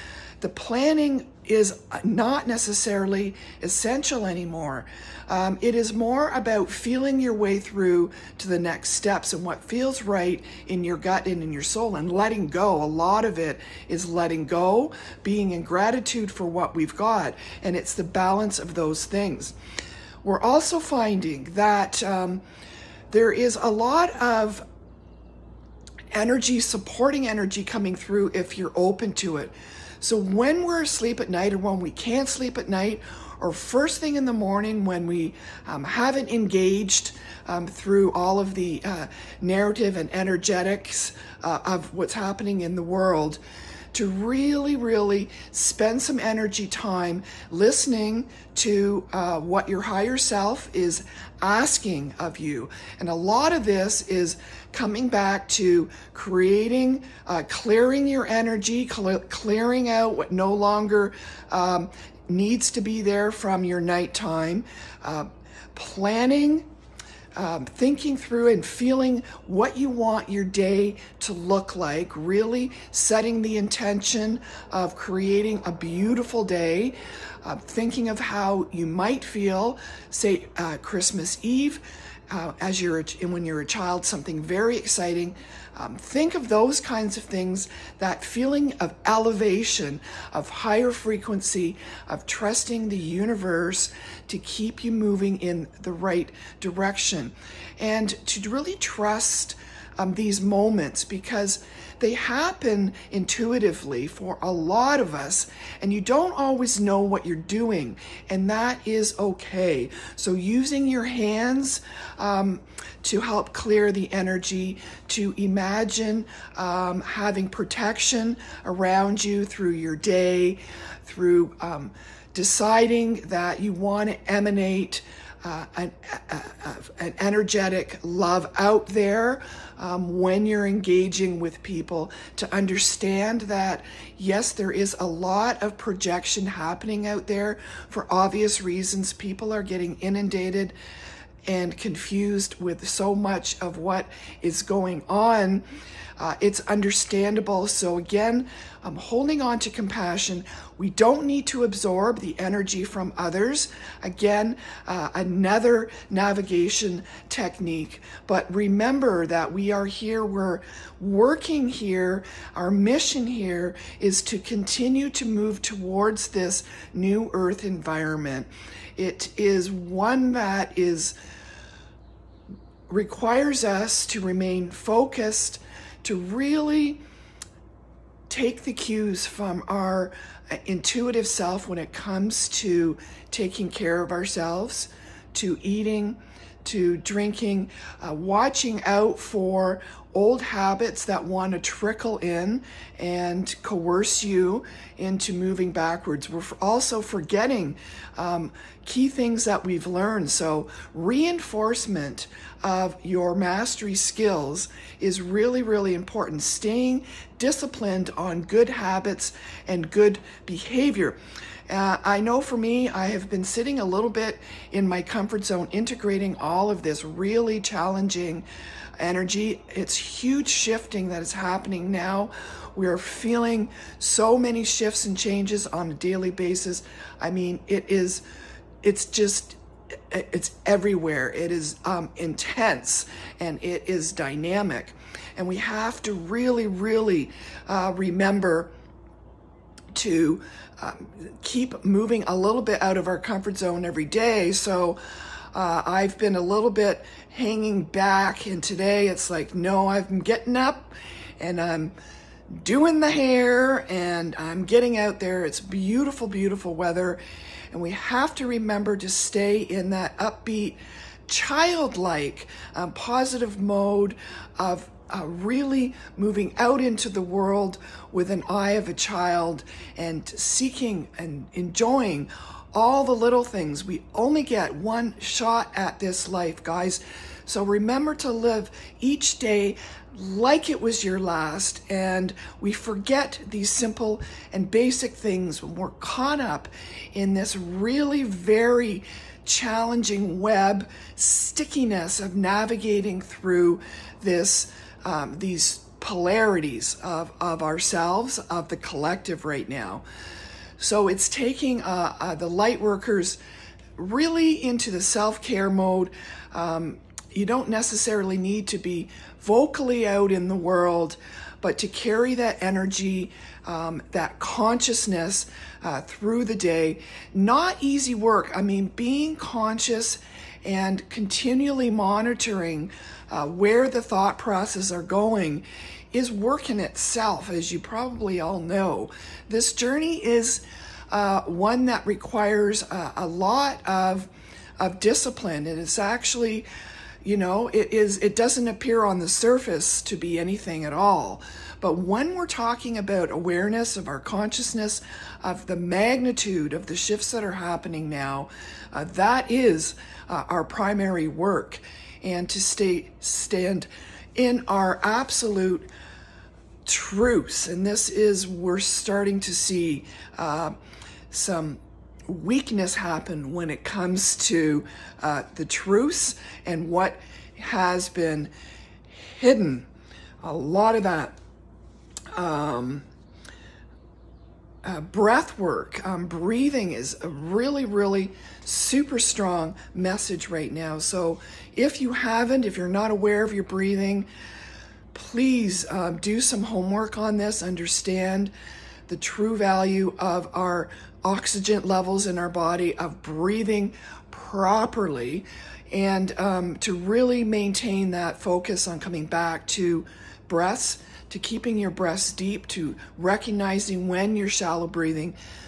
The planning is not necessarily essential anymore. Um, it is more about feeling your way through to the next steps and what feels right in your gut and in your soul and letting go. A lot of it is letting go, being in gratitude for what we've got, and it's the balance of those things. We're also finding that um, there is a lot of energy, supporting energy coming through if you're open to it. So when we're asleep at night or when we can't sleep at night or first thing in the morning when we um, haven't engaged um, through all of the uh, narrative and energetics uh, of what's happening in the world to really, really spend some energy time listening to uh, what your higher self is asking of you. And a lot of this is coming back to creating, uh, clearing your energy, cl- clearing out what no longer um, needs to be there from your nighttime, uh, planning um, thinking through and feeling what you want your day to look like, really setting the intention of creating a beautiful day, uh, thinking of how you might feel, say, uh, Christmas Eve. Uh, as you're a, when you're a child, something very exciting. Um, think of those kinds of things, that feeling of elevation, of higher frequency, of trusting the universe to keep you moving in the right direction, and to really trust um, these moments because they happen intuitively for a lot of us, and you don't always know what you're doing, and that is okay. So, using your hands um, to help clear the energy, to imagine um, having protection around you through your day, through um, deciding that you want to emanate uh, an, an, energetic love out there um, when you're engaging with people to understand that yes there is a lot of projection happening out there. For obvious reasons people are getting inundated and confused with so much of what is going on uh, it's understandable. So, again, I'm holding on to compassion. We don't need to absorb the energy from others. Again, uh, another navigation technique. But remember that we are here, we're working here. Our mission here is to continue to move towards this new earth environment. It is one that is requires us to remain focused to really take the cues from our uh, intuitive self when it comes to taking care of ourselves, to eating, to drinking, uh, watching out for old habits that want to trickle in and coerce you into moving backwards. We're also forgetting um, key things that we've learned. So, reinforcement of your mastery skills is really, really important. Staying disciplined on good habits and good behavior. Uh, I know for me, I have been sitting a little bit in my comfort zone, integrating all of this really challenging energy. It's huge shifting that is happening now. We are feeling so many shifts and changes on a daily basis. I mean, it is, it's just, it's everywhere. It is um, intense and it is dynamic. And we have to really, really uh, remember to um, keep moving a little bit out of our comfort zone every day. So uh, I've been a little bit hanging back, and today it's like, no, I'm getting up and I'm doing the hair and I'm getting out there. It's beautiful, beautiful weather. And we have to remember to stay in that upbeat, childlike, um, positive mode of uh, really moving out into the world with an eye of a child and seeking and enjoying all the little things. We only get one shot at this life, guys. So remember to live each day like it was your last. And we forget these simple and basic things when we're caught up in this really very challenging web stickiness of navigating through this um, these polarities of, of ourselves, of the collective right now. So it's taking uh, uh, the light workers really into the self care mode. Um, you don't necessarily need to be vocally out in the world, but to carry that energy, um, that consciousness uh, through the day. Not easy work. I mean, being conscious and continually monitoring uh, where the thought processes are going is work in itself, as you probably all know. This journey is uh, one that requires a, a lot of of discipline. And It is actually, you know, it is it doesn't appear on the surface to be anything at all. But when we're talking about awareness of our consciousness, of the magnitude of the shifts that are happening now, uh, that is uh, our primary work. And to stay stand in our absolute truths. And this is, we're starting to see uh, some weakness happen when it comes to uh, the truths and what has been hidden. A lot of that um, uh, breath work, um, breathing is a really, really super strong message right now. So if you haven't, if you're not aware of your breathing, please uh, do some homework on this, understand the true value of our oxygen levels in our body, of breathing properly, and um, to really maintain that focus on coming back to breaths, to keeping your breaths deep, to recognizing when you're shallow breathing.